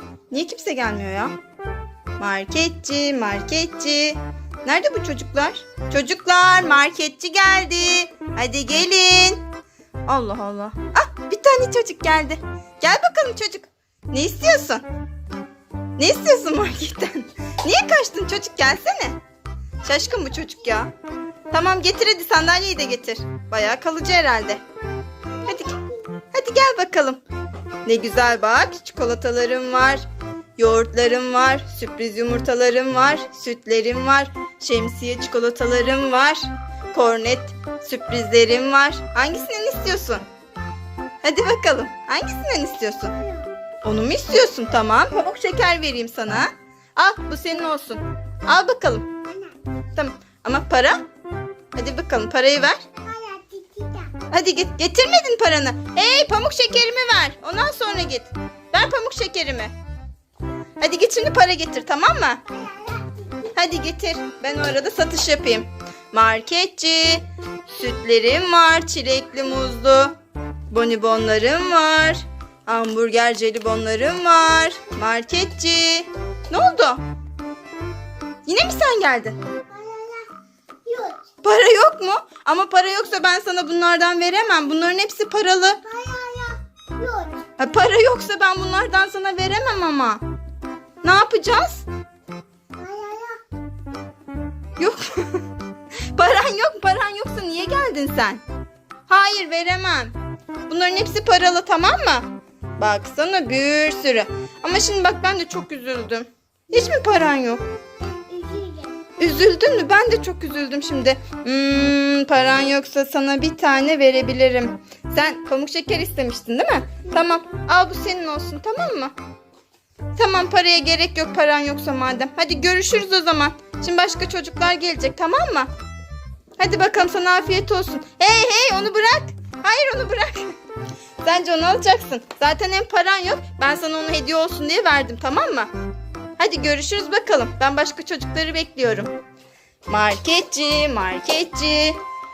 Niye kimse gelmiyor ya? Marketçi, marketçi. Nerede bu çocuklar? Çocuklar, marketçi geldi. Hadi gelin. Allah Allah. Ah, bir tane çocuk geldi. Gel bakalım çocuk. Ne istiyorsun? Ne istiyorsun marketten? Niye kaçtın çocuk gelsene. Şaşkın bu çocuk ya. Tamam getir hadi sandalyeyi de getir. Bayağı kalıcı herhalde. Hadi hadi gel bakalım. Ne güzel bak çikolatalarım var. Yoğurtlarım var, sürpriz yumurtalarım var, sütlerim var, şemsiye çikolatalarım var, kornet sürprizlerim var. Hangisinden istiyorsun? Hadi bakalım. Hangisinden istiyorsun? Onu mu istiyorsun? Tamam. Pamuk şeker vereyim sana. Al bu senin olsun. Al bakalım. Tamam. Ama para? Hadi bakalım parayı ver. Hadi git. Getirmedin paranı. Hey pamuk şekerimi ver. Ondan sonra git. Ver pamuk şekerimi. Hadi git şimdi para getir tamam mı? Hadi getir. Ben o arada satış yapayım. Marketçi. Sütlerim var. Çilekli muzlu. Bonibonlarım var. Hamburger jelibonlarım var. Marketçi. Ne oldu? Yine mi sen geldin? Yok. Para yok mu? Ama para yoksa ben sana bunlardan veremem. Bunların hepsi paralı. Paraya yok. Ha, para yoksa ben bunlardan sana veremem ama. Ne yapacağız? Paraya Yok. Paran yok, paran yoksa niye geldin sen? Hayır veremem. Bunların hepsi paralı tamam mı? Baksana bir sürü. Ama şimdi bak ben de çok üzüldüm. Hiç mi paran yok? Üzüldün mü? Ben de çok üzüldüm şimdi. Hmm, paran yoksa sana bir tane verebilirim. Sen pamuk şeker istemiştin değil mi? Tamam. Al bu senin olsun tamam mı? Tamam paraya gerek yok paran yoksa madem. Hadi görüşürüz o zaman. Şimdi başka çocuklar gelecek tamam mı? Hadi bakalım sana afiyet olsun. Hey hey onu bırak. Hayır onu bırak. Sence onu alacaksın. Zaten hem paran yok. Ben sana onu hediye olsun diye verdim tamam mı? Hadi görüşürüz bakalım. Ben başka çocukları bekliyorum. Marketçi, marketçi.